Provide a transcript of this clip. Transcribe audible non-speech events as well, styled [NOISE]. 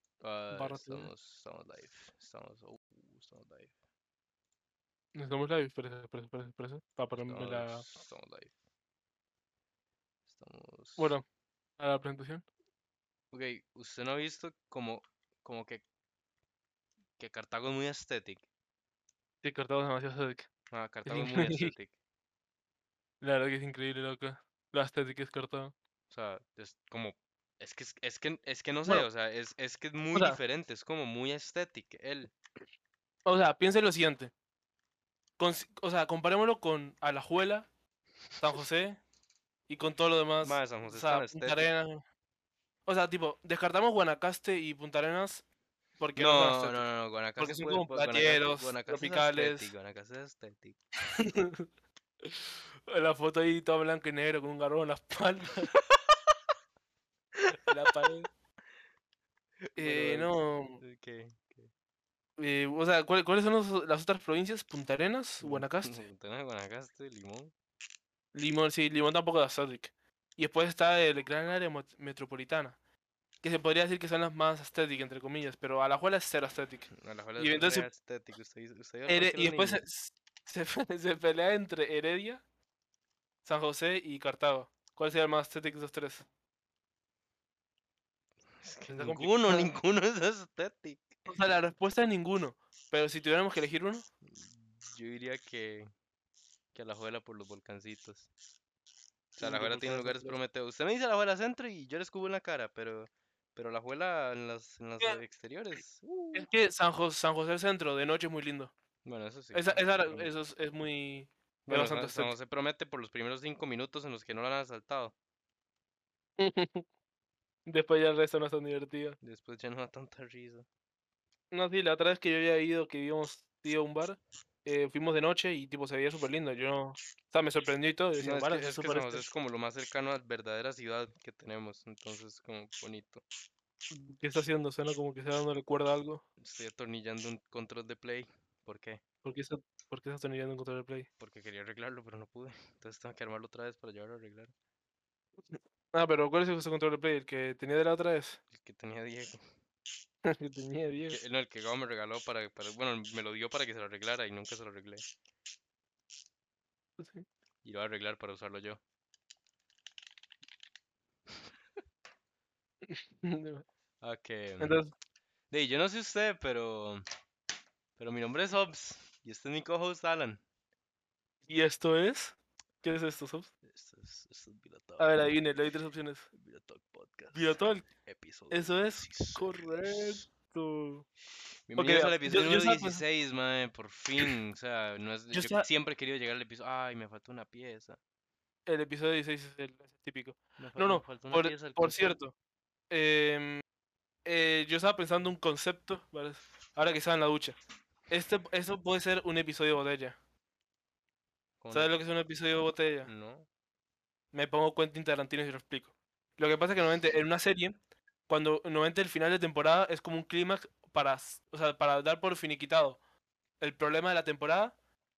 Ah, Barra TV. estamos, estamos live. Estamos, uh, estamos live. Estamos live, espérate, espérate, espérate, espérate, para ponerme la... Estamos, estamos live. Estamos. Bueno, a la presentación. Ok, usted no ha visto como, como que, que Cartago es muy estético. Sí, cortamos demasiado estética. Ah, Cartago es [LAUGHS] muy increíble. estético. La verdad que es increíble, loco. La estética es cortada. O sea, es como. Es que, es, es que, es que no sé, Bueno, o sea, es, es que es muy sea- diferente, es como muy estético. Él. O sea, piensa en lo siguiente. Cons- o sea, comparémoslo con Alajuela, [LAUGHS] San José y con todo lo demás. Madre, San o José es sea, tan Punta estético. Arenas. O sea, tipo, descartamos Guanacaste y Punta Arenas porque no son estéticos. no, no, no, no, Guanacaste Porque son puede- como pu- Guanacaste- playeros, Guanacaste es tropicales. estético, Guanacaste es estético. La foto ahí toda blanca y negro con un garrón en la [LAUGHS] espalda. En la pared. Eh, Bueno, no. ¿Qué? eh, o sea, ¿cuál- ¿cuáles son los- las otras provincias? Punta Arenas, Mm, Guanacaste. Tenés Guanacaste, Limón. Limón, sí, Limón tampoco es estético. Y después está el gran área mo- metropolitana. Que se podría decir que son las más estéticas, entre comillas, pero Alajuela es cero estética. Alajuela Y es entonces- re estético. Usted, hizo- usted vio Here- Parque y Los después se, Niños. se, [LAUGHS] pe- se pelea entre Heredia, San José y Cartago. ¿Cuál sería el más estético de esos tres? Es [LAUGHS] que está ninguno, complicado. ninguno es [LAUGHS] estético. O sea, la respuesta es ninguno. Pero si tuviéramos que elegir uno, Mm, Yo diría que. Que Alajuela por los volcancitos. O sea, Sí, los Alajuela tiene volcanes lugares naturales. prometeos. Usted me dice Alajuela centro y yo les cubo en la cara, pero. Pero Alajuela en las, en las Mira, eh, exteriores. uh, es que San José, San José Centro de noche es muy lindo. Bueno, eso sí. Esa, eso sí, esa- pero- eso es, es muy. Bueno, bastante San, San estético. José promete por los primeros cinco minutos en los que no la han asaltado. Después ya el resto no es tan divertido. Después ya no da tanta risa. No, sí, la otra vez que yo había ido, que íbamos ido a un bar, eh, fuimos de noche y tipo se veía súper lindo. Yo no. O sea, me sorprendió y todo. y Sí, dije, no, es "Vale, que, es que súper San José es estético". como lo más cercano a la verdadera ciudad que tenemos, entonces como bonito. ¿Qué está haciendo? Suena como que está dándole cuerda a algo. Estoy atornillando un control de play. ¿Por qué? ¿Por qué está, por qué está atornillando en control de play? Porque quería arreglarlo, pero no pude. Entonces tengo que armarlo otra vez para llevarlo a arreglar. Ah, pero ¿cuál es ese control de play? ¿El que tenía de la otra vez? [LAUGHS] El que tenía Diego. El que tenía Diego. que- no, el que Gabo me regaló para, para- Bueno, me lo dio para que se lo arreglara y nunca se lo arreglé. [LAUGHS] Sí. [LAUGHS] Y lo voy a arreglar para usarlo yo. Ah, que... mm, Entonces, Dey, yo no sé usted, pero. Pero mi nombre es Hobbs. Y este es mi co-host Alan. ¿y esto es? ¿Qué es esto, Sobs? Esto Este es, esto es Vila Talk. A ver, adivine, le doy tres opciones. Vila Talk Podcast. Virotalk, Episodio. eso es 16. correcto. Bienvenidos vea, al yo- episodio yo número estaba pensando- 16, mae, por fin. O sea, no es, yo, Yo estaba- siempre he querido llegar al episodio. Ay, me faltó una pieza. El episodio 16 es el típico. me fal- No, me no, faltó una Por, pieza al por control. cierto, em, eh, yo estaba pensando un concepto, ¿vale? ahora que estaba en la ducha. Este, eso puede ser un episodio botella. Con- ¿Sabes lo que es un episodio botella? No. me pongo Quentin Tarantino y lo explico. Lo que pasa es que normalmente en una serie, cuando normalmente el final de temporada es como un clímax para, s- o sea, para dar por finiquitado el problema de la temporada